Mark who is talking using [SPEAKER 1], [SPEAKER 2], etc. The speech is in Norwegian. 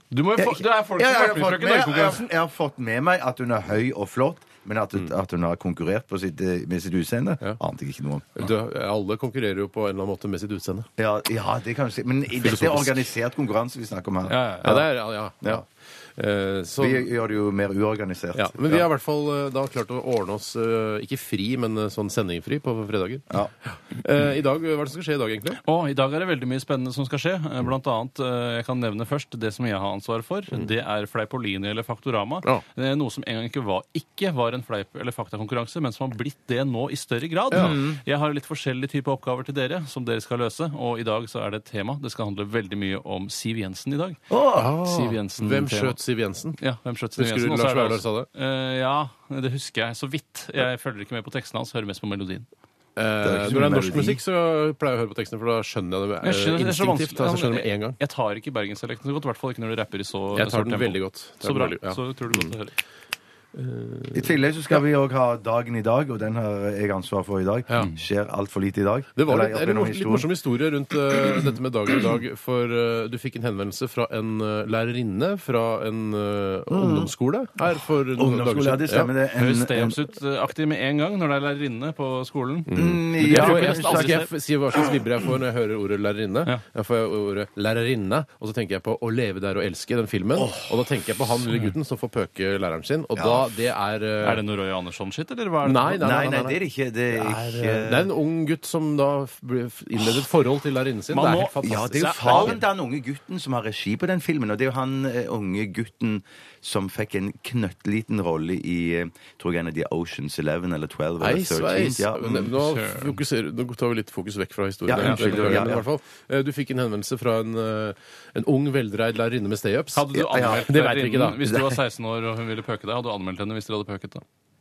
[SPEAKER 1] Du må jo få, det er folk som
[SPEAKER 2] Ja,
[SPEAKER 1] har vært
[SPEAKER 2] jeg,
[SPEAKER 1] med
[SPEAKER 2] har
[SPEAKER 1] i Frøken
[SPEAKER 2] fått med, jeg,
[SPEAKER 1] Norge-konkurransen.
[SPEAKER 2] har- jeg har fått med meg at hun er høy og flott, men at, hun-
[SPEAKER 3] Mm.
[SPEAKER 2] at hun har konkurrert på sitt, eh, med sitt utseende, ante jeg ikke noe om.
[SPEAKER 3] Du, alle konkurrerer jo på en eller annen måte med sitt utseende.
[SPEAKER 2] Ja, ja, det kan du si. Men i- dette er organisert konkurranse vi snakker om her.
[SPEAKER 1] Ja, ja,
[SPEAKER 3] Ja, det er, ja, ja. Eh, så,
[SPEAKER 2] Vi gjør det jo mer uorganisert.
[SPEAKER 3] ja. Men vi har i hvert fall eh, da klart å ordne oss eh, ikke fri, men eh, sånn sendingfri på fredager.
[SPEAKER 2] Ja.
[SPEAKER 3] Eh, I dag, Hva er det som skal skje i dag, egentlig?
[SPEAKER 1] Og I dag er det veldig mye spennende som skal skje. Eh, Blant annet, eh, jeg kan nevne først det som jeg har ansvar for. Det er Fleipolini eller Faktorama.
[SPEAKER 3] Mm. Ja.
[SPEAKER 1] Det er noe som en gang ikke var, ikke var en fleip- eller faktakonkurranse, men som har blitt det nå i større grad.
[SPEAKER 2] Mm.
[SPEAKER 1] Jeg har litt forskjellige typer oppgaver til dere som dere skal løse. Og i dag så er det et tema. Det skal handle veldig mye om Siv Jensen i dag. Siv Jensen.
[SPEAKER 3] Hvem
[SPEAKER 1] tema.
[SPEAKER 3] skjøt Siv Jensen?
[SPEAKER 1] Ja, hvem skjøt Siv
[SPEAKER 3] Husker du
[SPEAKER 1] Jensen? Og så
[SPEAKER 3] Lars
[SPEAKER 1] er det
[SPEAKER 3] Vaular
[SPEAKER 1] også-
[SPEAKER 3] sa det?
[SPEAKER 1] Eh, ja, det husker jeg så vidt. Jeg følger ikke med på tekstene hans, hører mest på melodien.
[SPEAKER 3] Eh,
[SPEAKER 2] er ikke så
[SPEAKER 3] når det er
[SPEAKER 2] mye
[SPEAKER 3] norsk
[SPEAKER 2] melodi.
[SPEAKER 3] musikk, så pleier jeg å høre på tekstene, for da skjønner jeg det eh,
[SPEAKER 1] Jeg skjønner, det er så vanskelig.
[SPEAKER 3] instinktivt. Altså, jeg skjønner det med en gang.
[SPEAKER 1] Jeg tar ikke bergensdialekten så godt, i hvert fall ikke når du rapper i så
[SPEAKER 3] Jeg
[SPEAKER 1] stort
[SPEAKER 3] tar den
[SPEAKER 1] tempo.
[SPEAKER 3] veldig godt. Tar
[SPEAKER 1] Så
[SPEAKER 3] den
[SPEAKER 1] bra.
[SPEAKER 3] veldig- ja.
[SPEAKER 1] Så utrolig godt å høre.
[SPEAKER 2] I tillegg så skal vi òg ha Dagen i dag, og den har jeg ansvar for i dag.
[SPEAKER 3] Ja.
[SPEAKER 2] Skjer altfor lite i dag.
[SPEAKER 3] Det var litt,
[SPEAKER 2] Eller jeg
[SPEAKER 3] eller,
[SPEAKER 2] opplever noen
[SPEAKER 3] litt
[SPEAKER 2] historier.
[SPEAKER 3] morsom historie rundt eh, dette med dagen i dag. For eh, du fikk en henvendelse fra en eh, lærerinne fra en eh, ungdomsskole her for noen dager
[SPEAKER 2] Mm. Ungdomsskole, ja,
[SPEAKER 3] siden.
[SPEAKER 2] det stemmer det. En-
[SPEAKER 1] Høres
[SPEAKER 2] en-
[SPEAKER 1] Stayups-aktig med en gang når det er lærerinne på skolen.
[SPEAKER 2] Mm,
[SPEAKER 3] Ja,
[SPEAKER 2] ja,
[SPEAKER 3] for
[SPEAKER 1] jeg
[SPEAKER 3] jeg,
[SPEAKER 1] skal
[SPEAKER 3] skal
[SPEAKER 1] aldri
[SPEAKER 3] altså, jeg f- si hva slags vibber jeg får når jeg hører ordet lærerinne?
[SPEAKER 1] Ja.
[SPEAKER 3] Jeg får ordet lærerinne, og så tenker jeg på Å leve der og elske, den filmen. Og da tenker jeg på han lille gutten som får pøke læreren sin, og da Ja, det er eh,
[SPEAKER 1] Er det noe Roy Andersson-shit, eller hva er det?
[SPEAKER 3] Nei, nei,
[SPEAKER 2] Nei, nei, det er det ikke. Det er
[SPEAKER 3] Det
[SPEAKER 2] ikke
[SPEAKER 3] er en ung gutt som da ble- innleder et forhold til lærerinnen sin.
[SPEAKER 1] Man
[SPEAKER 3] Det er
[SPEAKER 1] må-
[SPEAKER 3] helt fantastisk.
[SPEAKER 2] Ja, det er jo faren til den unge gutten som har regi på den filmen. Og det er jo han eh, unge gutten som fikk en knøttliten rolle i eh, tror jeg en av de Oceans 11 eller 12 eller
[SPEAKER 3] Nei,
[SPEAKER 2] 13.
[SPEAKER 3] sveis.
[SPEAKER 2] Ja,
[SPEAKER 3] Nå,
[SPEAKER 2] mm.
[SPEAKER 1] Søren.
[SPEAKER 3] fokuserer- nå tar vi litt fokus vekk fra historien.
[SPEAKER 2] Ja, unnskyld,
[SPEAKER 3] Men
[SPEAKER 2] ja, ja.
[SPEAKER 3] i hvert fall, eh, Du fikk en henvendelse fra en, eh, en ung, veldreid lærerinne med stay-ups.
[SPEAKER 1] Hadde du
[SPEAKER 3] Ja, ja.
[SPEAKER 1] anmeldt
[SPEAKER 3] Det vet vi ikke, da.
[SPEAKER 1] lærerinnen hvis du var 16 år og hun ville pøke deg? Hadde du anmeldt henne hvis dere hadde pøket da?